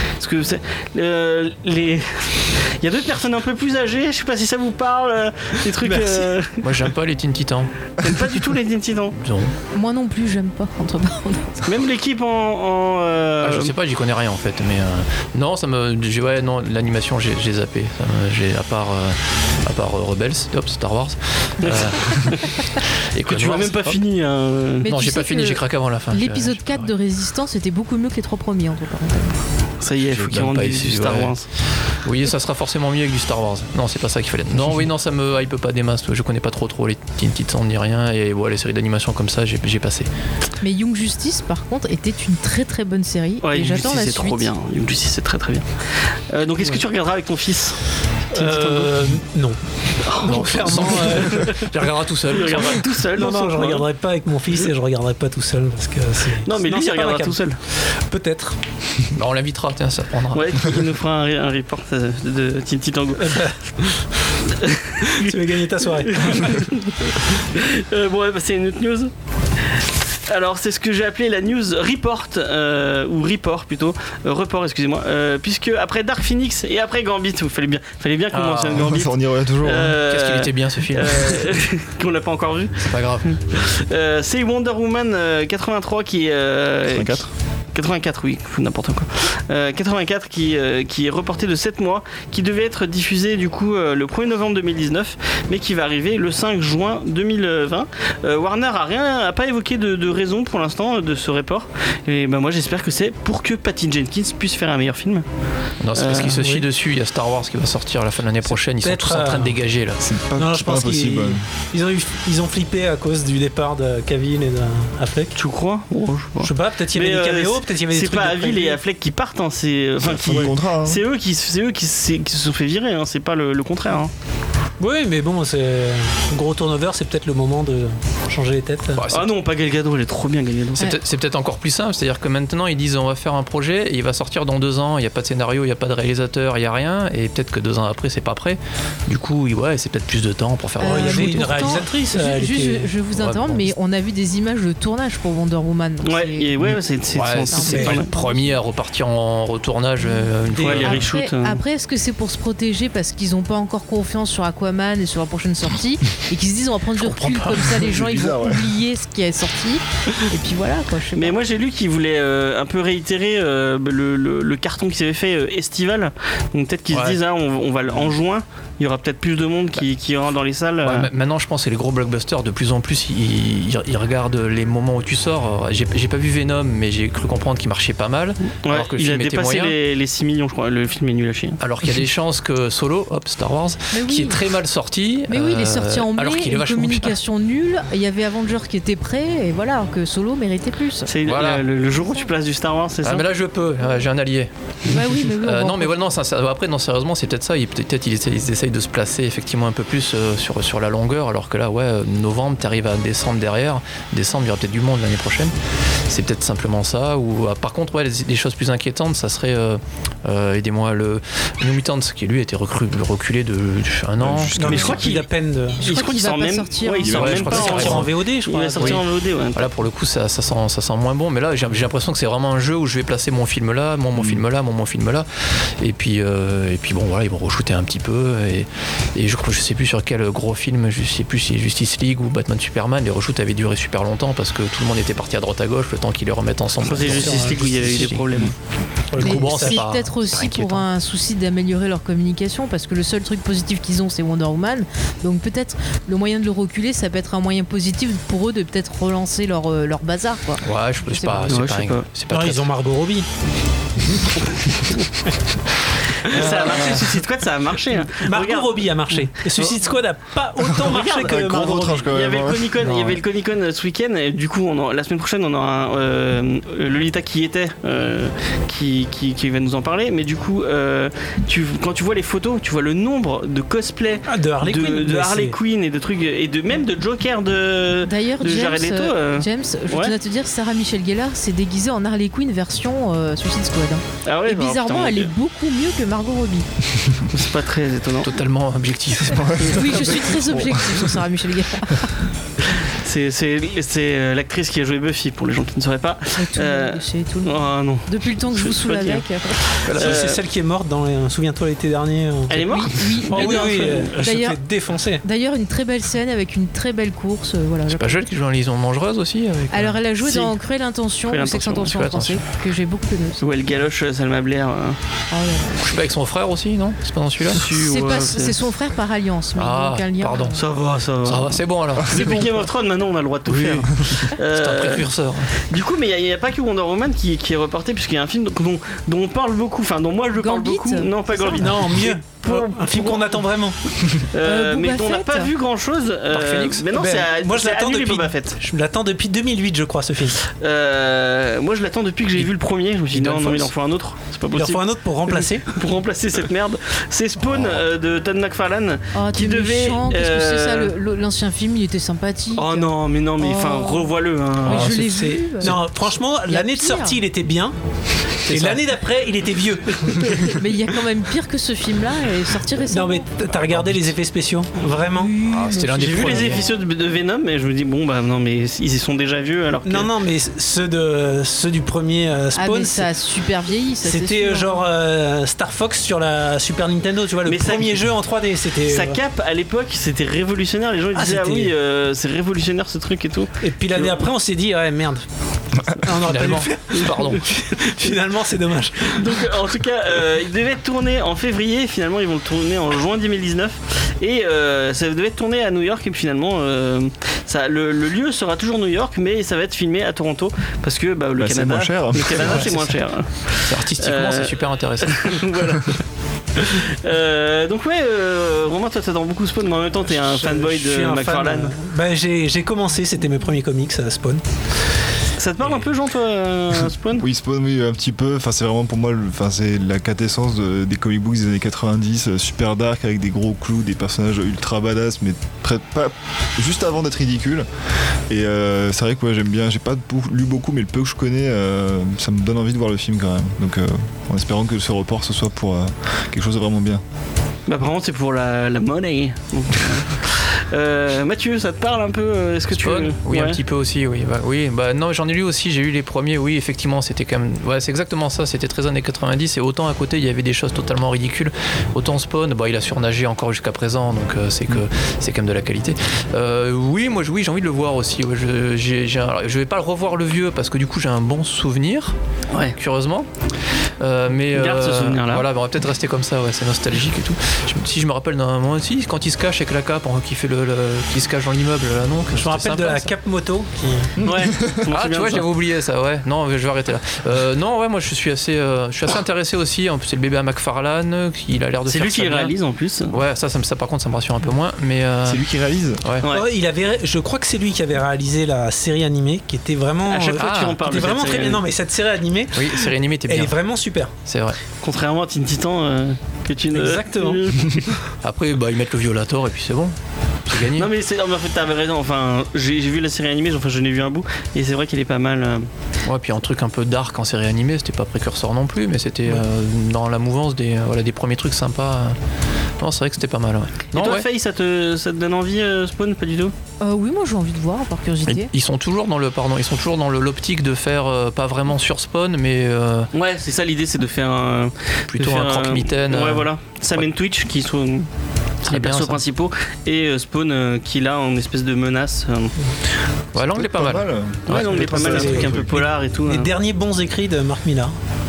Parce que c'est- euh, les, il y a d'autres personnes un peu plus âgées. Je sais pas si ça vous parle. euh, Des trucs. Merci. euh, Moi, j'aime pas les Teen Titans. j'aime pas du tout les Teen Titans. Non. Moi non plus, j'aime pas, entre parenthèses. Même l'équipe en. en, euh, Ah, je sais pas, j'y connais rien en fait, mais euh, non, ça me, j'ai- ouais, non, l'animation, j'ai, j'ai zappé. Ça me- j'ai à part, euh, à part euh, Rebels, hop, Star Wars. Euh, et que tu Clone vois Wars, même pas hop. fini. hein. Mais non, tu j'ai sais pas fini, que j'ai craqué avant la fin. L'épisode J'ai- j'ai pas 4 de Résistance était beaucoup mieux que les trois premiers, entre parenthèses. Ça y est, je faut qu'ils donne rendent pas du, ici, du Star ouais. Wars. Oui, ça sera forcément mieux avec du Star Wars. Non, c'est pas ça qu'il fallait. Non, oui, non, ça me hype pas des masses. Je connais pas trop trop les Teen Titans ni rien. Et voilà, les séries d'animation comme ça, j'ai, j'ai passé. Mais Young Justice, par contre, était une très très bonne série. Ouais, et Young j'attends Justice, la c'est suite. trop bien. Young Justice, c'est très très bien. Euh, donc, est-ce que tu regarderas avec ton fils Teen Titans Euh, non. non, Oh, Clairement, sans- euh, Je regarde tout Tu le seul. regarderas tout seul non, dans son non, je coin. regarderai pas avec mon fils et je regarderai pas tout seul parce que c'est. Non, mais lui, c'est il pas ma regardera cam. tout seul. Peut-être. Bah, on l'invitera, tiens, ça prendra. Ouais, il nous fera un, un report euh, de Teen Titango. tu vas gagner ta soirée. Euh, bon, ouais, bah, c'est une autre news. Alors, c'est ce que j'ai appelé la news report, euh, ou report plutôt, Euh, report, excusez-moi, Euh, puisque après Dark Phoenix et après Gambit, il fallait bien, fallait bien qu'on Ah. mentionne On Gambit. s'en ira toujours. hein. Euh, Qu'est-ce qu'il était bien ce film euh, qu'on n'a pas encore vu. C'est pas grave. Euh, c'est Wonder Woman euh, 83 qui est. euh, 84. 84, oui, fou, n'importe quoi. Euh, 84 qui, euh, qui est reporté de 7 mois, qui devait être diffusé du coup euh, le 1er novembre 2019, mais qui va arriver le 5 juin 2020. Euh, Warner a rien, a pas évoqué de, de raison pour l'instant euh, de ce report. Et ben moi j'espère que c'est pour que Patty Jenkins puisse faire un meilleur film. Non, c'est parce Euh, qu'il se oui. chie dessus. Il y a Star Wars qui va sortir à la fin de l'année prochaine. Ils sont peut-être, tous en train de euh, dégager là. C'est pas, Non, c'est je pas pense qu'ils impossible. ouais. ils ont, eu- ils ont flippé à cause du départ de Cavill et d'Affleck. Tu crois Oh, je sais pas. Je sais pas, peut-être il y Mais, avait des euh, caméos, peut-être il y avait des C'est trucs. pas de Avil prévu. et Affleck qui partent, hein, c'est enfin, Fin qui- de contrat. hein. c'est eux qui, c'est eux qui, c'est- qui se sont fait virer, hein, c'est pas le, le contraire. hein. Oui, mais bon, c'est gros turnover, c'est peut-être le moment de changer les têtes. Bah, c'est Ah non, pas Gal Gadot, elle est trop bien Gal Gadot. C'est Ouais. peut-être- c'est peut-être encore plus simple, c'est-à-dire que maintenant ils disent on va faire un projet, et il va sortir dans deux ans, il n'y a pas de scénario, il n'y a pas de réalisateur, il n'y a rien, et peut-être que deux ans après c'est pas prêt. Du coup, oui, ouais, c'est peut-être plus de temps pour faire. Oh, il y Euh, avait mais une pourtant, réalisatrice, ju- elle juste, était- je, je vous Ouais, interromps, bon. mais on a vu des images de tournage pour Wonder Woman. donc Ouais, c'est- et ouais, ouais, c'est c'est- Ouais, c'est- c'est- c'est c'est pas pas le mal. premier à repartir en retournage euh, une Des- fois. Ouais, les euh, riches. Après, reshoots, euh. après, est-ce que c'est pour se protéger parce qu'ils n'ont pas encore confiance sur Aquaman et sur la prochaine sortie et qu'ils se disent on va prendre du recul comme ça les gens ils bizarre, vont ouais. oublier ce qui est sorti et puis voilà quoi. Je sais Mais pas. moi j'ai lu qu'ils voulaient euh, un peu réitérer euh, le, le- le carton qui s'avait fait euh, estival. Donc peut-être qu'ils Ouais. se disent ah, on, on va le- en juin, il y aura peut-être plus de monde qui, qui ira dans les salles. Ouais, euh. ma- maintenant, je pense que les gros blockbusters, de plus en plus, ils, ils- ils regardent les moments où tu sors. Euh, J'ai j'ai pas vu Venom, mais j'ai cru comprendre qu'il marchait pas mal. Ouais, alors que le il a film était dépassé moyen. les, les 6 millions, je crois. Le film est nul à chier. Alors qu'il y a des chances que Solo, hop, Star Wars, Mais oui. qui est très mal sorti. Mais oui, il euh, est sorti en mai, Alors qu'il est une vachement bien. communication nulle, il y avait Avenger qui était prêt, et voilà, que Solo méritait plus. C'est Voilà. la- le, le jour où tu places du Star Wars, c'est Ah, ça mais là je peux, euh, j'ai un allié. Bah oui, mais oui, on Euh, va non en mais voilà, non, ça- ça- après non sérieusement c'est peut-être ça, ils- peut-être ils, essaient- ils essayent de se placer effectivement un peu plus euh, sur, sur la longueur alors que là ouais, euh, novembre t'arrives à décembre derrière, décembre il y aura peut-être du monde l'année prochaine, c'est peut-être simplement ça, ou ah, par contre ouais, les, les choses plus inquiétantes ça serait, euh, euh, aidez-moi, le New Mutants qui lui a été recru- reculé de, de- un an, Juste Non, mais mais je crois c'est- qu'il a peine de. Je crois qu'il va sort pas même. sortir. hein. ouais, il Ouais, sort je même crois pas que c'est en- sorti en VOD, je Il crois. va sortir Oui. en VOD, ouais. Là, pour le coup, ça, ça, sent, ça sent moins bon. Mais là, j'ai j'ai l'impression que c'est vraiment un jeu où je vais placer mon film là, mon, Mm. mon film là, mon, mon film là. Et puis, euh, et puis bon, voilà, ils vont re-shooter un petit peu. Et, et je crois, je sais plus sur quel gros film, je sais plus si Justice League ou Batman Superman, les re-shoots avaient duré super longtemps parce que tout le monde était parti à droite à gauche le temps qu'ils les remettent Je ensemble. crois que c'est Donc, Justice League où il y avait eu des Justice League. problèmes. Le Mais coup, bon, c'est c'est pas- peut-être c'est aussi pas pour un souci d'améliorer leur communication, parce que le seul truc positif qu'ils ont, c'est Wonder Woman. Donc peut-être le moyen de le reculer, ça peut être un moyen positif pour eux de peut-être relancer leur, euh, leur bazar. Quoi. Ouais, je Je sais sais pas. pas. C'est Ouais, pas, je sais un- pas. c'est pas Non, très- ils ont Margot Robbie. Ça a marché, Suicide Squad, ça a marché. hein. Margot Regarde. Robbie a marché. Et Suicide Squad a pas autant marché Regarde, que Avec gros Margot Robbie. retranche quand Il y même. avait hein. le Comic Con, il y Non, avait le Comic Con euh, ce week-end et du coup on en- la semaine prochaine on aura un, euh, Lolita qui y était euh, qui, qui, qui va nous en parler mais du coup euh, tu, quand tu vois les photos tu vois le nombre de cosplays Ah, de Harley de, Quinn. de mais Harley c'est- Quinn et de trucs et de même de Joker de D'ailleurs, de James, Jared Leto, euh, euh, James, je ouais. tenais à te dire, Sarah Michelle Gellar s'est déguisée en Harley Quinn version euh, Suicide Squad. hein. ah ouais, Et bah, bizarrement, putain, elle est beaucoup mieux que Margot Robbie. c'est pas très étonnant Totalement objectif. oui, je suis très objective sur Sarah Michelle Gellar. C'est- C'est c'est, euh, l'actrice qui a joué Buffy, pour les gens qui ne sauraient pas. Avec tout le Euh, monde, c'est tout le monde. Oh non. Depuis le temps que je je- vous je saoule crois qu'il y a- avec. euh, Voilà. Euh, C'est celle qui est morte dans les- Souviens-toi l'été dernier. euh, Elle est morte Oui, Oh oui, d'ailleurs- oui, euh, je D'ailleurs- t'ai défoncé. D'ailleurs, une très belle scène avec une très belle course. euh, voilà. C'est pas Joël qui joue en liaison dangereuse aussi avec, euh, Alors, elle a joué Si. dans Cruelle Intention Cruelle ou Sex Intention, Intention en Cruelle français, que j'ai beaucoup aimé. aussi. Où elle galoche euh, Salma Blair. euh. Ah ouais. Je sais pas avec son frère aussi, non C'est pas dans Hein, celui-là C'est ouais, pas- C'est son frère par alliance, mais Ah, aucun lien. pardon. Ça va, ça va. Ça va, c'est bon alors. Depuis bon. Game of Thrones, maintenant on a le droit de tout Oui. faire. C'est un Euh, précurseur. du coup, mais il n'y a, pas que Wonder Woman qui, qui est reporté, puisqu'il y a un film dont, dont- dont on parle beaucoup, enfin dont moi je parle Gambit beaucoup. Non, pas Gambit. Non, mieux. Pour- Un film qu'on attend vraiment. Euh, Euh, mais Boba dont on n'a Fett. pas vu grand chose. Phoenix. Mais non, Ben, c'est à- moi, je c'est l'attends annulé depuis- Boba Fett. Je l'attends depuis 2008, je crois, ce film. Euh, moi je l'attends depuis que j'ai vu le premier. Je me suis dit Hidden non, non, mais il en Force. faut un autre. C'est pas Il en possible. faut un autre pour remplacer. Pour remplacer cette merde. C'est Spawn euh, de Todd McFarlane. Oh, Qui t'es devait, méchant, Qu'est-ce que c'est ça euh, le- le- L'ancien film, il était sympathique. Oh non, mais non, mais enfin, Oh. revois-le. hein. Mais Ah, je c'est- l'ai c'est- vu. euh. Non, franchement, Il y a l'année de pire. sortie, il était bien. Et ça. l'année d'après, il était vieux. Mais il y a quand même pire que ce film-là et sorti Non, récemment. mais t- t'as regardé les effets spéciaux Vraiment Ah, C'était l'un des J'ai vu les premiers. épisodes de de Venom et je me dis bon bah non mais ils y sont déjà vieux alors que Non, non, mais ceux, de, ceux du premier euh, ah, Spawn, mais ça a super vieilli. ça, c'est C'était sûr. euh, genre euh, Star Fox sur la Super Nintendo, tu vois, le Mais ça- premier jeu en 3D. C'était. sa euh, cape à l'époque c'était révolutionnaire les gens ils Ah, disaient ah c'était- oui euh, c'est révolutionnaire ce truc et tout Et puis l'année après, on s'est dit, ouais, merde. on aurait pas dû le Finalement. faire. Pardon. Finalement, c'est dommage. donc euh, en tout cas euh, il devait être tourné en février finalement ils vont le tourner en juin 2019 et euh, ça devait être tourné à New York et puis finalement euh, ça, le, le lieu sera toujours New York mais ça va être filmé à Toronto parce que bah, le Bah, c'est Canada moins cher. le Canada c'est moins cher C'est- Artistiquement, Euh, c'est super intéressant. voilà Euh, donc ouais euh, Romain toi t'attends beaucoup Spawn mais en même temps t'es un Je- fanboy je suis de un fan, McFarlane euh, bah, j'ai j'ai commencé, c'était mes premiers comics à Spawn. Ça te parle un peu, Jean, toi, euh, Spawn Oui, Spawn, oui, un petit peu. Enfin, c'est vraiment pour moi, le- enfin, c'est la quintessence de- des comic books des années 90, euh, super dark avec des gros clous, des personnages ultra badass, mais très pas juste avant d'être ridicule. Et euh, c'est vrai que ouais, j'aime bien. J'ai pas beaucoup- lu beaucoup, mais le peu que je connais, euh, ça me donne envie de voir le film quand même. Donc, euh, en espérant que ce report ce soit pour euh, quelque chose de vraiment bien. Bah, apparemment, c'est pour la, la money. Donc, euh, Mathieu, ça te parle un peu euh, Est-ce que tu. Spawn Oui, un Ouais. petit peu aussi, oui. Bah, oui, bah non, j'en ai lu aussi, j'ai eu les premiers, oui, effectivement, c'était quand même. Ouais, c'est exactement ça, c'était très années 90, et autant à côté, il y avait des choses totalement ridicules. Autant Spawn, bah, il a surnagé encore jusqu'à présent, donc euh, c'est que c'est quand même de la qualité. Euh, oui, moi, je- oui, j'ai envie de le voir aussi. ouais, je, j'ai- j'ai un- alors, je vais pas le revoir le vieux, parce que du coup, j'ai un bon souvenir, Ouais. curieusement. Euh, mais Garde ce euh, souvenir-là. Voilà, bah, on va peut-être rester comme ça, ouais, c'est nostalgique et tout. Je- si je me rappelle d'un moment aussi, quand il se cache avec la cape, hein, qui fait le, le- qui se cache dans l'immeuble, là, non que Je me c'était rappelle sympa, de la ça. Cap Moto. Qui... Ouais. Je m'en Ah, souviens tu vois, de ça. j'avais oublié ça, ouais. Non, mais je vais arrêter là. Euh, non, ouais, moi je suis assez, euh, je suis assez intéressé aussi. En plus, c'est le bébé à McFarlane, il a l'air de C'est faire lui ça qui bien. réalise en plus. Ouais, ça, ça, me- ça, par contre, ça me rassure un peu moins. Mais euh, C'est lui qui réalise Ouais. Oh, il avait, je crois que c'est lui qui avait réalisé la série animée, qui était vraiment. À chaque fois, euh, tu ah, en parles. qui de était cette vraiment très série. bien. Non, mais cette série animée, oui, série animée, t'es elle bien. est vraiment super. C'est vrai. Contrairement à Teen Titan, euh, que tu ne. Exactement. Après, bah, ils mettent le violator et puis c'est bon. C'est gagné. non, mais c'est. non, mais en fait, t'avais raison. Enfin, j'ai j'ai vu la série animée, enfin, j'en ai vu un bout. Et c'est vrai qu'elle est pas mal. euh. Ouais, puis un truc un peu dark en série animée, c'était pas précurseur non plus, mais c'était euh, dans la mouvance des, euh, voilà, des premiers trucs sympas. euh. Non, c'est vrai que c'était pas mal. Ouais. Et Non, toi, ouais. Faye, ça te, ça te donne envie, euh, Spawn Pas du tout Euh, oui, moi j'ai envie de voir par Ils- curiosité. Ils sont toujours dans le pardon, ils sont toujours dans le- l'optique de faire euh, pas vraiment sur spawn, mais euh, Ouais, c'est ça l'idée, c'est de faire un. plutôt un croque-mitaine. Ouais, euh, voilà. Sam ouais. and Twitch qui sont Très les bien, persos ça. principaux et euh, Spawn euh, qui là en espèce de menace. euh. Ouais, l'angle est pas, mal. Ouais, Ouais, non, c'est mais pas mal, un ça, truc les- un peu polar et tout. Les hein. derniers bons écrits de Marc Millar.